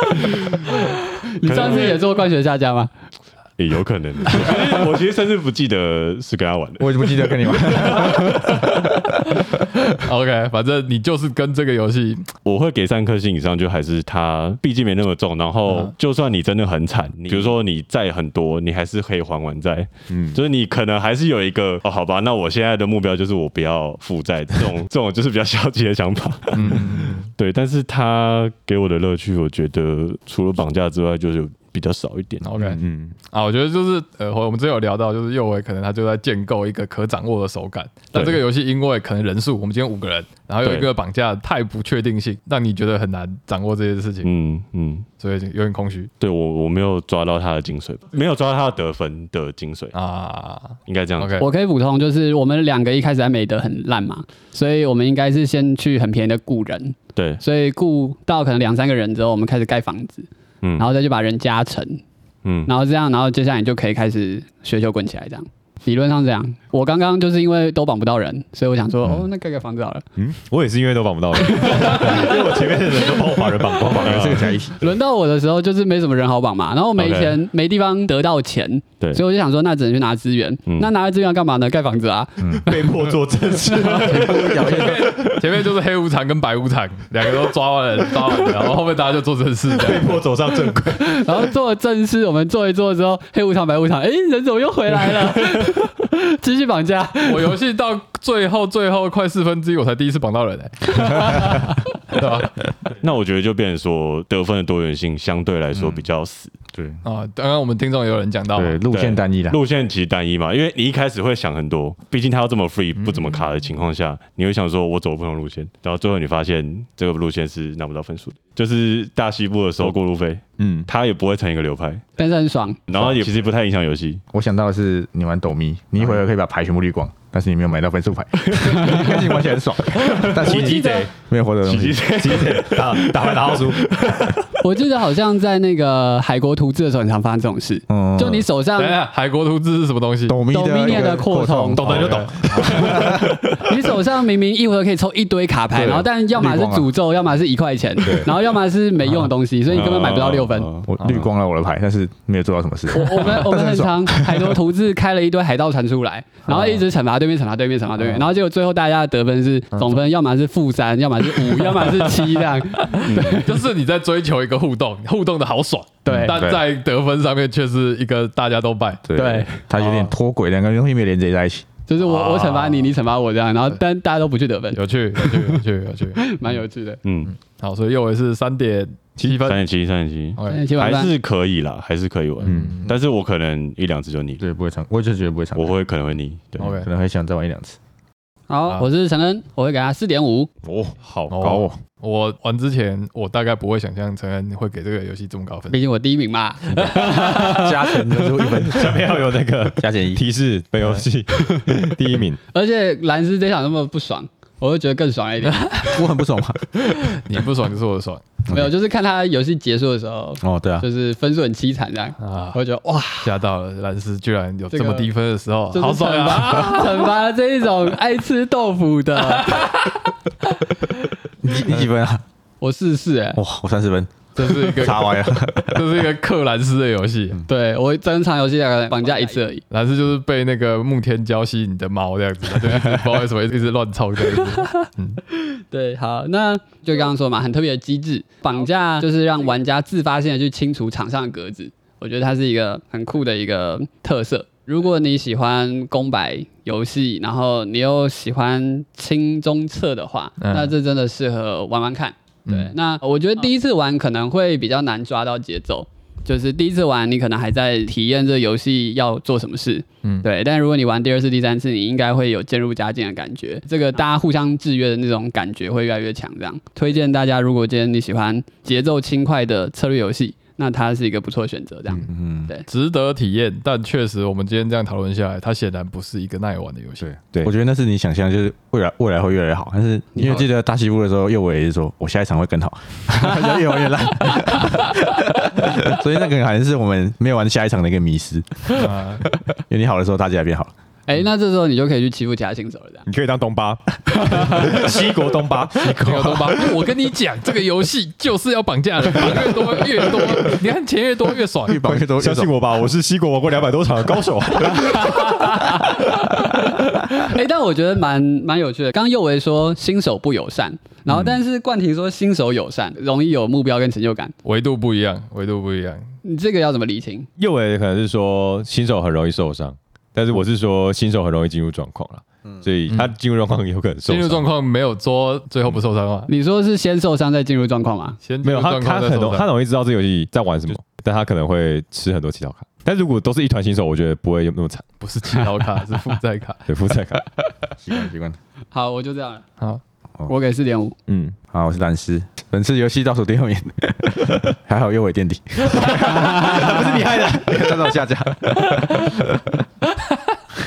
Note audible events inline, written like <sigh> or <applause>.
你上次也做灌学下家吗？也有可能。我其实我其实甚至不记得是跟他玩的。我也不记得跟 <laughs> 你玩。 OK，反正你就是跟这个游戏我会给三颗星以上，就还是它毕竟没那么重。然后，就算嗯你真的很惨，比如说你债很多，你还是可以还完债。嗯，就是你可能还是有一个哦，好吧，那我现在的目标就是我不要负债，这 <laughs> 种这种就是比较消极的想法。嗯 <laughs> 对。但是它给我的乐趣，我觉得除了绑架之外，就是比较少一点。 OK，嗯，啊，我觉得就是呃，我们之前有聊到，就是右维可能他就在建构一个可掌握的手感，但这个对游戏因为可能人数，我们今天五个人，然后有一对个绑架太不确定性，让你觉得很难掌握这件事情，嗯嗯，所以有点空虚对我我没有抓到它的精髓，没有抓到它的得分的精髓，啊。应该这样讲。 OK，我可以补充，就是我们两个一开始还美得很烂嘛，所以我们应该是先去很便宜的雇人，对，所以雇到可能两三个人之后，我们开始盖房子，嗯然后再去把人加成，嗯然后这样，然后接下来你就可以开始学球滚起来这样。理论上是这样，我刚刚就是因为都绑不到人，所以我想说，哦，那盖个房子好了。嗯，我也是因为都绑不 <laughs> 到人，因为我前面的人都帮我把人绑光了，这个才一起。轮到我的时候，就是没什么人好绑嘛，然后没 OK 钱没地方得到钱，对所以我就想说，那只能去拿资源。嗯那拿了资源要干嘛呢？盖房子啊。 <laughs> 被迫做正事。前面就是黑无常跟白无常两个都抓完了，抓完了，然后后面大家就做正事这样。被迫走上正轨。然后做了正事，我们做一做之后，黑无常白无常，哎，人怎么又回来了？ <laughs> 继续绑架。我游戏到最后最后快四分之一，我才第一次绑到人哎、 <laughs> 对吧？那我觉得就变成说得分的多元性相对来说比较死，对啊，刚刚我们听众也有人讲哦到嘛，对，路线单一啦。路线其实单一嘛，因为你一开始会想很多，毕竟它要这么 free 不怎么卡的情况下，你会想说我走不同路线，然后最后你发现这个路线是拿不到分数的，就是大西部的时候过路费，嗯，它也不会成一个流派，但是很爽，然后也其实不太影响游戏，我想到的是你玩斗咪，你一回合可以把牌全部滤光，但是你没有买到 <laughs> 分数牌，但是你玩起来很爽，但是你贼，没有获得东西奇迹。奇迹贼，打打败打到输。我记得好像在那个海国图志的时候，很常发生这种事。嗯就你手上等一下，海国图志是什么东西？斗咪斗咪念一个的扩充懂的就懂。你手上明明一回合可以抽一堆卡牌，对然后但要么是绿光啊诅咒，要么是一块钱，然后要么是没用的东西，所以你根本买不到六分。哦我滤光了我的牌，但是没有做到什么事。 <laughs> 我我们我们很常海螺图志开了一堆海盗船出来，然后一直惩罚对面，惩罚对面，惩罚对面，然后结果最后大家的得分是总分，要么是负三，要么是五，要么是七这样。 <laughs> 就是你在追求一个互动，互动的好爽，哎对但在得分上面却是一个大家都败。对，它哦有点脱轨，两个东西没有连接在一起。就是我我惩罚你，你惩罚我这样，然后但大家都不去得分，有趣，有趣，有趣，有 <laughs> 趣。蛮有趣的。嗯，好，所以右维是三点七三分。点七，三点七。那 OK，今晚还饭是可以啦，还是可以玩，但是我可能一两次就腻了，对，不会长，我就觉得不会长，我会可能会腻，对， OK 可能会想再玩一两次。好，好我是陈恩，我会给他四点五。哦，好哦高哦，我玩之前，我大概不会想象陈恩会给这个游戏这么高分毕。竟我第一名嘛。 <laughs> 加权得出一分，下面要有那个哦 <laughs> 加减 <laughs> 一。提示本游戏 <laughs> 第一名，而且蓝斯这场那么不爽，我会觉得更爽一点。我很不爽嘛。你不爽就是我的爽没有，就是看他游戏结束的时候，哦，对啊，就是分数很凄惨这样，啊！我会觉得哇，吓到了，蓝斯居然有这么这个低分的时候，这是好爽惩啊！ <laughs> 罚惩罚了这一种爱吃豆腐的。你你几分啊？我试试哎， <laughs> 哇，我三十分，这是一个， <laughs> 差歪了。这是一个克兰斯的游戏。嗯对我整场游戏大概绑架一次而已。蓝斯就是被那个木天娇吸引的猫这样子，对，不知道为什么一直乱操这样子。 <laughs> 对，好，那就刚刚说嘛，很特别的机制，绑架就是让玩家自发性的去清除场上的格子，我觉得它是一个很酷的一个特色。如果你喜欢公白游戏，然后你又喜欢轻中策的话，嗯那这真的适合玩玩看。对，嗯那我觉得第一次玩可能会比较难抓到节奏，就是第一次玩你可能还在体验这游戏要做什么事，嗯对，但如果你玩第二次、第三次，你应该会有渐入佳境的感觉。这个大家互相制约的那种感觉会越来越强。这样，推荐大家，如果今天你喜欢节奏轻快的策略游戏，那它是一个不错的选择。这样，嗯，值得体验，但确实我们今天这样讨论下来，它显然不是一个耐玩的游戏。对对我觉得那是你想象，就是未来未来会越来越好。但是因为记得大西部的时候，右伟也是说我下一场会 <laughs> 更好，就越玩 <laughs> 越烂。所以那个好像是我们没有玩下一场的一个迷失，啊，因为你好的时候，大家也变好了。哎、那这时候你就可以去欺负其他新手了。这样，你可以当东 <laughs> 巴，西国东巴，西没有东巴，我跟你讲，这个游戏就是要绑架人，绑越多越多，你看钱越多越爽。越绑越多，越相信少我吧，我是西国玩过两百多场的高手。哎、但我觉得蛮蛮有趣的。刚刚右维说新手不友善，然后但是冠廷说新手友善，容易有目标跟成就感。维度不一样，维度不一样。你这个要怎么理清？右伟可能是说新手很容易受伤，但是我是说新手很容易进入状况了，所以他进入状况有可能受进入状伤。况没有说最后不受伤啊，你说是先受伤再进入状况吗？先没有他，进入状他况再很容受他伤。容易知道这游戏在玩什么，但他可能会吃很多乞讨卡。但如果都是一团新手，我觉得不会有那么 <laughs> 惨，不是乞讨 <laughs> 卡，是负债卡。对负债卡。习惯习惯。好，我就这样了，好，我给四点五。 <laughs> 嗯，好，我是蓝斯，本次游戏倒数第六名，还好右伟垫底， <laughs> 不是你害的，看到我下架。